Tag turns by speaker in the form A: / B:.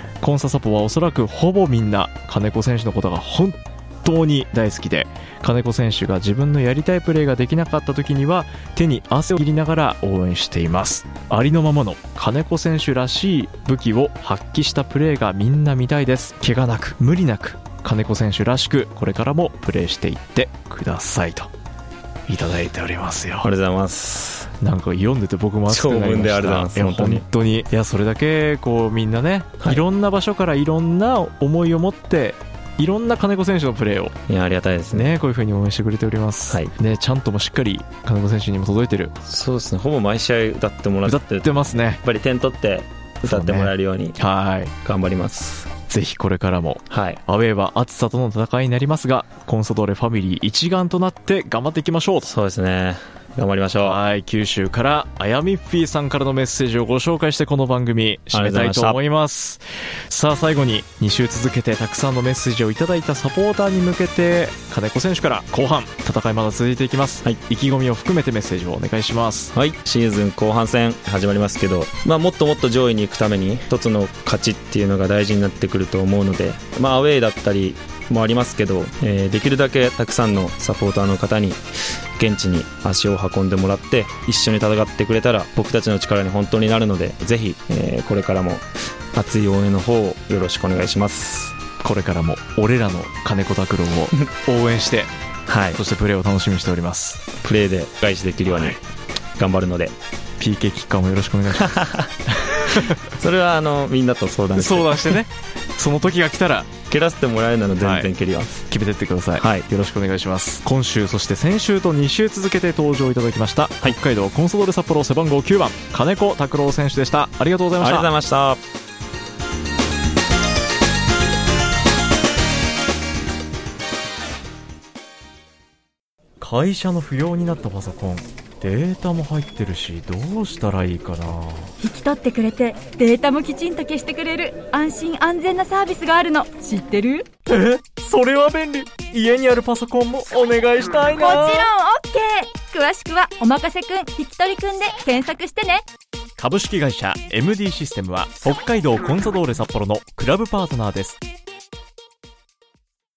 A: コンササポはおそらくほぼみんな金子選手のことが本当に大好きで金子選手が自分のやりたいプレーができなかった時には手に汗を切りながら応援していますありのままの金子選手らしい武器を発揮したプレーがみんな見たいです怪我なく無理なく金子選手らしくこれからもプレーしていってくださいといただいておりますよ
B: ありがとうございます
A: なんか読んでて僕も熱くなりました
B: 長文でありがとうございます
A: や
B: 本当に
A: 本当にいやそれだけこうみんなね、
B: はい
A: い、ろんな場所からいろんな思いを持っていろんな金子選手のプレーを
B: いやありがたいですね
A: ねこういう風に応援してくれております、
B: はい
A: ねちゃんともしっかり金子選手にも届いてる
B: そうですねほぼ毎試合歌ってもらって
A: 歌
B: る
A: ってますね
B: やっぱり点取って歌ってもらえるように
A: はい
B: 頑張ります、
A: ぜひこれからも
B: はい
A: アウェーは暑さとの戦いになりますがコンソドーレファミリー一丸となって頑張っていきましょうと
B: そうですね頑張りましょうあ
A: はい九州からあやみっぴーさんからのメッセージをご紹介してこの番組締めたいと思いますさあ最後に2週続けてたくさんのメッセージをいただいたサポーターに向けて金子選手から後半戦いまだ続いていきます、
B: はい
A: 意気込みを含めてメッセージをお願いします
B: はい、シーズン後半戦始まりますけど、まあ、もっともっと上位に行くために一つの勝ちっていうのが大事になってくると思うので、まあ、アウェイだったりもありますけど、えーできるだけたくさんのサポーターの方に現地に足を運んでもらって一緒に戦ってくれたら僕たちの力に本当になるのでぜひ、えーこれからも熱い応援の方をよろしくお願いします。
A: これからも俺らの金子拓郎 を応援して
B: はい
A: そしてプレーを楽しみにしております
B: プレーで返しできるように頑張るので、
A: PK キッカーもよろしくお願いし ます
B: それはあのみんなと相談して
A: 相談してねその時が来たら
B: 蹴らせてもらえるなら全然蹴ります、
A: 決めてってください、
B: はい
A: よろしくお願いします今週そして先週と2週続けて登場いただきました、北海道コンソドーレ札幌背番号9番金子拓郎選手でしたありがとうございま
B: あ
A: し
B: りがと
A: た
B: うございました
A: 会社の不要になったパソコンデータも入ってるしどうしたらいいかな
C: 引き取ってくれてデータもきちんと消してくれる安心安全なサービスがあるの知ってる
A: えそれは便利家にあるパソコンもお願いしたい
C: もちろん OK 詳しくは「おまかせくん引き取りくん」で検索してね
A: 株式会社 MD システムは北海道コンサドーレ札幌のクラブパートナーです